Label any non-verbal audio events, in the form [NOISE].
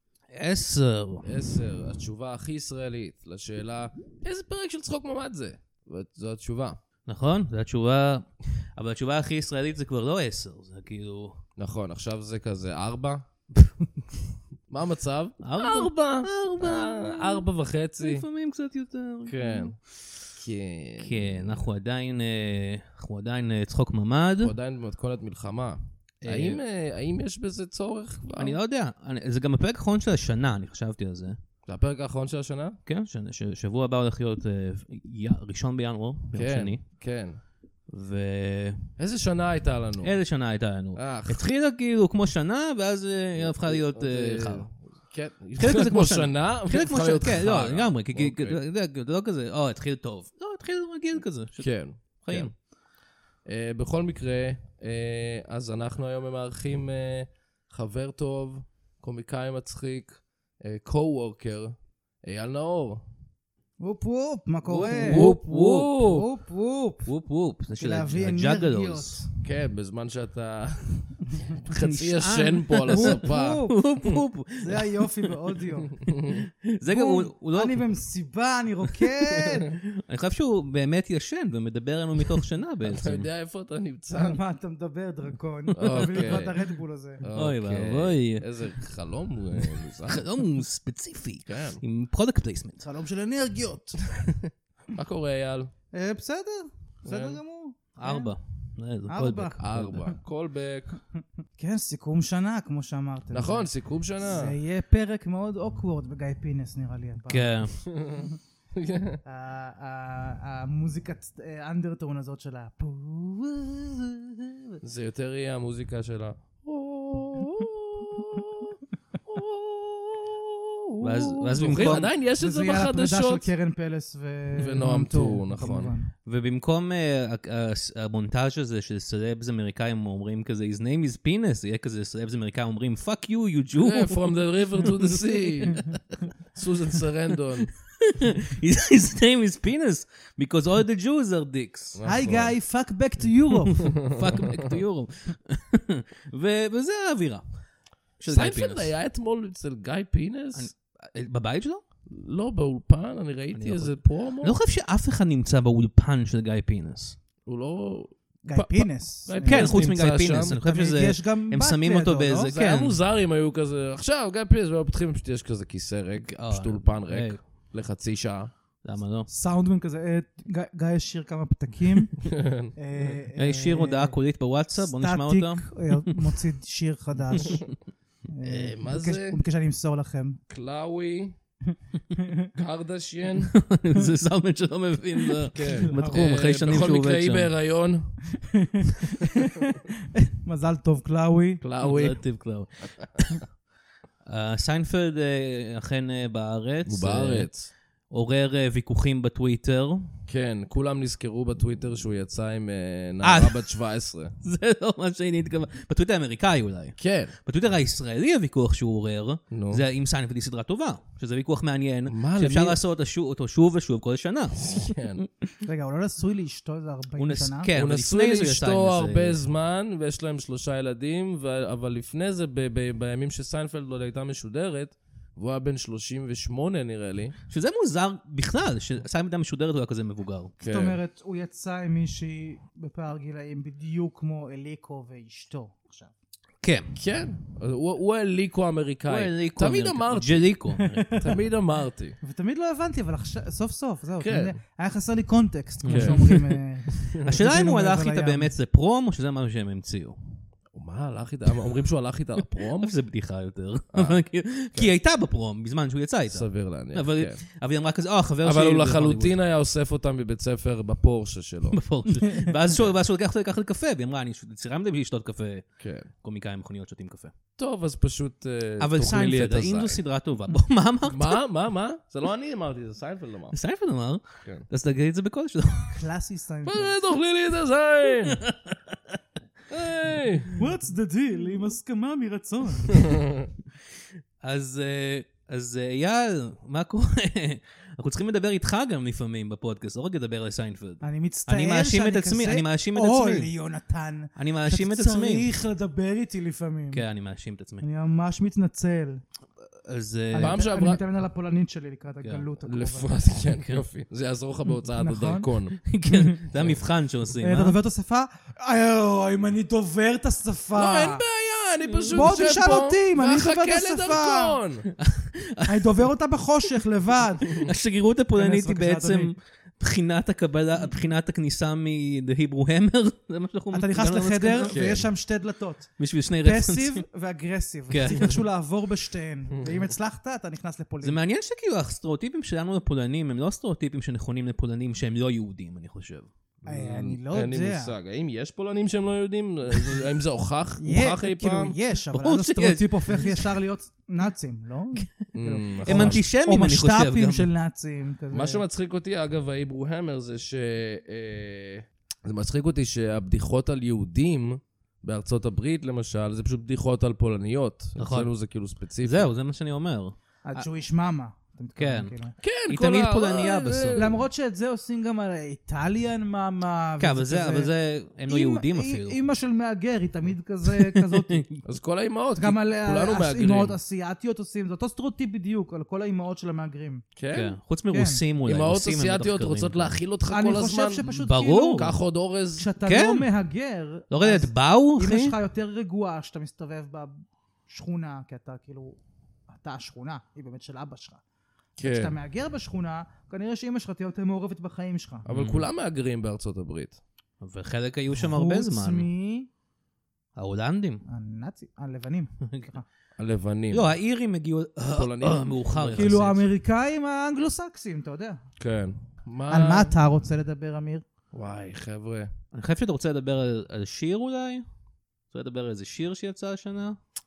עשר. 10, התשובה הכי ישראלית לשאלה, איזה פרק של צחוק ממ"ד זה? וזו התשובה. נכון? זו התשובה... אבל התשובה הכי ישראלית זה כבר לא עשר, זה כאילו... נכון, עכשיו זה כזה 4? [LAUGHS] מה המצב? ארבע. ארבע. ארבע. ארבע וחצי. לפעמים קצת יותר. כן. כן. כן, אנחנו עדיין... אה, אנחנו עדיין אה, צחוק ממ"ד. אנחנו עדיין במתכונת מלחמה. אה, האם, אה, האם יש בזה צורך כבר? אני לא יודע, אני- זה גם הפרק האחרון של השנה, אני חשבתי על זה. זה הפרק האחרון של השנה? כן, ש- ש- שבוע הבא הולך להיות אה, י- ראשון בינואר, יום כן. שני. כן. ואיזה איזה שנה הייתה לנו? שנה הייתה לנו? אה, התחילה כאילו כמו שנה, ואז אה, היא הפכה להיות זה- אה, חרא. כן, [LAUGHS] חלק חלק זה כמו כמו שנה, התחיל כמו והפכה אוקיי, להיות ש... כן, לא, חרא. לגמרי, כי- כי- אוקיי. אתה יודע, זה לא כזה, או, התחיל טוב. לא, התחיל רגיל כזה, של כן. חיים. אה, בכל מקרה, אה, אז אנחנו היום מארחים אה, חבר טוב, קומיקאי מצחיק, קו-וורקר, אייל נאור. וופ וופ, מה קורה? וופ וופ. וופ וופ. וופ וופ, זה של להביא הג'אגלוס. אנרגיות. כן, בזמן [LAUGHS] שאתה חצי נשען. ישן פה על הספה. וופ [LAUGHS] וופ. וופ וופ. זה היופי באודיו. [LAUGHS] זה גם, הוא הוא לא... אני במסיבה, אני רוקד. [LAUGHS] אני חושב שהוא באמת ישן ומדבר לנו מתוך שנה אתה בעצם. יודע איפה אתה נמצא? על מה אתה מדבר, דרקון? אוקיי. תביא לי כבר את הרדבול הזה. אוי אוקיי. ואבוי. איזה חלום אה, מוזר. חלום ספציפי, כן. עם פרודקט פלייסמנט. חלום של אנרגיות. [LAUGHS] מה קורה, אייל? אה, בסדר, כן. בסדר גמור. ארבע. אה, זה ארבע. פרודקט. ארבע. קולבק. כן, סיכום שנה, כמו שאמרתם. נכון, זה- סיכום שנה. זה יהיה פרק מאוד אוקוורד בגיא פינס, נראה לי. הפעם. כן. ה- ה- המוזיקת אנדרטון הזאת של ה... [LAUGHS] זה יותר יהיה המוזיקה שלה. ואז- ואז זוכרים? במקום- עדיין יש את זה וזה יהיה על הפרידה של בחדשות. קרן פלס ו... ונועם טור, נכון. כמובן. ובמקום אה, ה- ה- המונטאז' הזה של סלבס אמריקאים אומרים כזה, his name is penis, זה יהיה כזה סלבס אמריקאים אומרים, fuck you, you Yeah, Jew. "אה, From the river to the [LAUGHS] sea. סוזן סרנדון. [LAUGHS] his name is penis, because all the Jews are dicks. היי גיא, פאק בק טו יורופ. [LAUGHS] fuck back to Europe. [LAUGHS] ו- וזה האווירה. של גיא סיינפלד פינס. היה אתמול אצל גיא פינס? בבית שלו? לא, באולפן, אני ראיתי יכול- איזה פרומו. אני לא חושב שאף אחד נמצא באולפן של גיא פינס. הוא לא... פ- גיא פ- [LAUGHS] פינס. גיא כן, פינס חוץ נמצא מגיא פינס, שם. אני חושב תמיד שזה... יש גם הם בת שמים אותו לידו, לא? באיזה- זה היה כן. מוזר אם היו כזה, עכשיו גיא פינס, והיו פותחים פשוט יש כזה כיסא ריק, אה, פשוט אולפן ריק. ריק, לחצי [LAUGHS] שעה. למה לא? סאונדמן כזה, אה, גיא- גיא השאיר כמה פתקים. [LAUGHS] אה, אה, השאיר הודעה קולית בוואטסאפ, בוא נשמע אותה. סטטיק אה, מוציא שיר [LAUGHS] חדש. אה, מה מבקש- זה? הוא מבקש שאני אמסור לכם. [LAUGHS] קלאווי, אה, קרדשיין. זה סאונדמן שלא מבין ב- כן. בתחום, אחרי אה, שנים שהוא בכל מקרה עובד היא שם. בהיריון. מזל טוב, קלאווי. קלאווי. זה טיפ קלאווי. [LAUGHS] אה, סיינפלד אה, אכן אה, בארץ. הוא אה, בארץ. עורר אה, ויכוחים בטוויטר. כן, כולם נזכרו בטוויטר שהוא יצא עם אה, נערה בת 17. [LAUGHS] זה לא מה שאני התכוון. בטוויטר האמריקאי אולי. כן. בטוויטר הישראלי הוויכוח שהוא עורר, נו. זה אם סיינפלד היא סדרה טובה, שזה ויכוח מעניין, מה, שאפשר למי- לעשות אותו שוב- אותו שוב ושוב כל שנה. כן. רגע, הוא לא נשוי לאשתו איזה הוא 40 נס... שנה? כן, הוא אבל נשוי לפני זה הוא יצא עם לאשתו איזה- הרבה זמן, ויש להם שלושה ילדים, ו- אבל לפני זה, ב- ב- בימים שסיינפלד עוד הייתה משודרת, והוא היה בן 38 נראה לי. שזה מוזר בכלל, שסיינפלד הייתה משודרת הוא היה כזה מבוגר. זאת אומרת, הוא יצא עם מישהי בפער גילאים בדיוק כמו אליקו ואשתו עכשיו. כן. כן, הוא- הוא הליקו הוא האמריקאי. אליקו תמיד אמריקאי. אמרתי, ג'ליקו. אמריקאי. [LAUGHS] תמיד אמרתי. ותמיד לא הבנתי, אבל עכשיו, סוף סוף, זהו. כן. תמיד- היה חסר לי קונטקסט, כמו כן. שאומרים. [LAUGHS] אה, השאלה אם רצינו הוא הלך מעבר איתה לים. באמת לפרום, או שזה משהו שהם המציאו. מה, הלך איתה? אומרים שהוא הלך איתה לפרום? [LAUGHS] אני חושב שזה בדיחה יותר. אה, אבל כאילו- כי היא הייתה בפרום בזמן שהוא יצא איתה. סביר להניח, אבל כן. אבל היא אמרה כזה, או, החבר שלי... אבל הוא בהוליווד." לחלוטין היה אוסף אותם מבית ספר בפורשה [LAUGHS] שלו. בפורש. ואז שהוא ואז שהוא לקח אותה לקחת קפה, והיא אמרה, אני צירמתי בשביל לשתות קפה. כן. קומיקאים מכוניות שותים קפה. טוב, אז פשוט אה, אבל תאכלי לי את סיינפלד, האם זו הזין. סדרה טובה? בוא, מה אמרת? מה? מה? מה? זה לא אני אמרתי, זה סיינפלד אמר. סיינפלד אמר, כן. אז תגיד את זה בקול שלו. קלאסי סיינפלד. אה, תאכלי לי את הזין! היי! What's the deal עם הסכמה מרצון? אז אה, אז, אה, אייל, מה קורה? אנחנו צריכים לדבר איתך גם לפעמים בפודקאסט, לא רק לדבר על סיינפלד. אני מצטער אני מאשים את שאני עצמי, כזה אני מאשים את עול, עצמי. יונתן. אני מאשים את עצמי. אתה צריך לדבר איתי לפעמים. כן, אני מאשים את עצמי. אני ממש מתנצל. אז... אה, אני- פעם אני שעברה- מתאמן על הפולנית שלי לקראת כן. הגלות הקרובה. לפרט, כן, יופי. זה יעזור לך בהוצאת נכון. הדרכון. אה, כן, זה המבחן שעושים, אה, אתה אה? דובר את השפה? אה, אם אני דובר את השפה. לא, אין בעיה, אני פשוט בוא יושב תשאל פה אותי אם אני דובר את ואחכה השפה. לדרכון. אני דובר אותה בחושך [LAUGHS] לבד. השגרירות הפולנית היא בבקשה, בעצם אדוני. בחינת הקבלה, בחינת הכניסה מ-The Hebrew Hammer, [LAUGHS] זה מה שאנחנו... אתה נכנס הגענו לחדר למסקנה? כן. ויש שם שתי דלתות. בשביל שני פסיב רפרנסים. ואגרסיב. כן. צריך איכשהו לעבור [LAUGHS] בשתיהן. ואם הצלחת, אתה נכנס זה לפולין. מעניין שכאילו הסטריאוטיפים שלנו לפולנים הם לא סטריאוטיפים שנכונים לפולנים שהם לא יהודים, אני חושב. אה, אני לא אין לי יודע. מושג. האם יש פולנים שהם לא יודעים? האם זה הוכח? יה- הוכח אי כאילו, פעם? יש, אבל ברור אז שיש. הסטריאוטיפ הופך ישר להיות נאצים, [LAUGHS] לא? Mm, הם נכון. או אנטישמים, אני חושב. משת"פים גם. של נאצים. כזה. מה שמצחיק אותי, אגב, האיברו המר, זה ש... אה, זה מצחיק אותי שהבדיחות על יהודים בארצות הברית, למשל, זה פשוט בדיחות על פולניות. נכון. אצלנו זה כאילו ספציפי. זהו, זה מה שאני אומר. הג'ויש מאמה. אתה מתכוון, אה- כן. כאילו. כן, היא כל תמיד ה- פולניה אה, בסוף. אה, למרות שאת זה עושים גם על האיטליאן מאמה. כן, וזה אבל זה, כזה- אבל זה, הם לא אמא- יהודים אי- אפילו. אימא של מהגר היא תמיד כזה, כזאת. [LAUGHS] אז כל האימהות, גם כי על כולנו אה, מהגרים. אימהות אסיאתיות עושים, זה אותו סטרוטיפ בדיוק, על כל האימהות של המהגרים. כן. כן, חוץ מרוסים אולי, אימהות רוסים הם אסיאתיות מתחקרים. רוצות להאכיל אותך אני כל חושב הזמן. שפשוט ברור. כאילו, קח עוד אורז. כשאתה כן. לא מהגר, לא יודעת, אז באו, אמא אחי? שלך יותר רגועה כשאתה מסתובב בשכונה, כי אתה כאילו, אתה השכונה, היא באמת של אבא שלך. כשאתה כן. מהגר בשכונה, כנראה שאימא שלך תהיה יותר מעורבת בחיים שלך. Mm. אבל כולם מהגרים בארצות הברית. וחלק היו שם הרבה חוץ זמן. כן. ההולנדים. מהנאצים, [LAUGHS] הלבנים. כן. הלבנים. לא, האירים הגיעו פולנים. אה, [COUGHS] מאוחר יחסית. כאילו האמריקאים האנגלוסקסים, אתה יודע. כן. אה. מה... על מה אתה רוצה לדבר, אמיר? וואי, חבר'ה. אני חושב שאתה רוצה לדבר על- על שיר אולי? רוצה לדבר על איזה שיר שיצא השנה?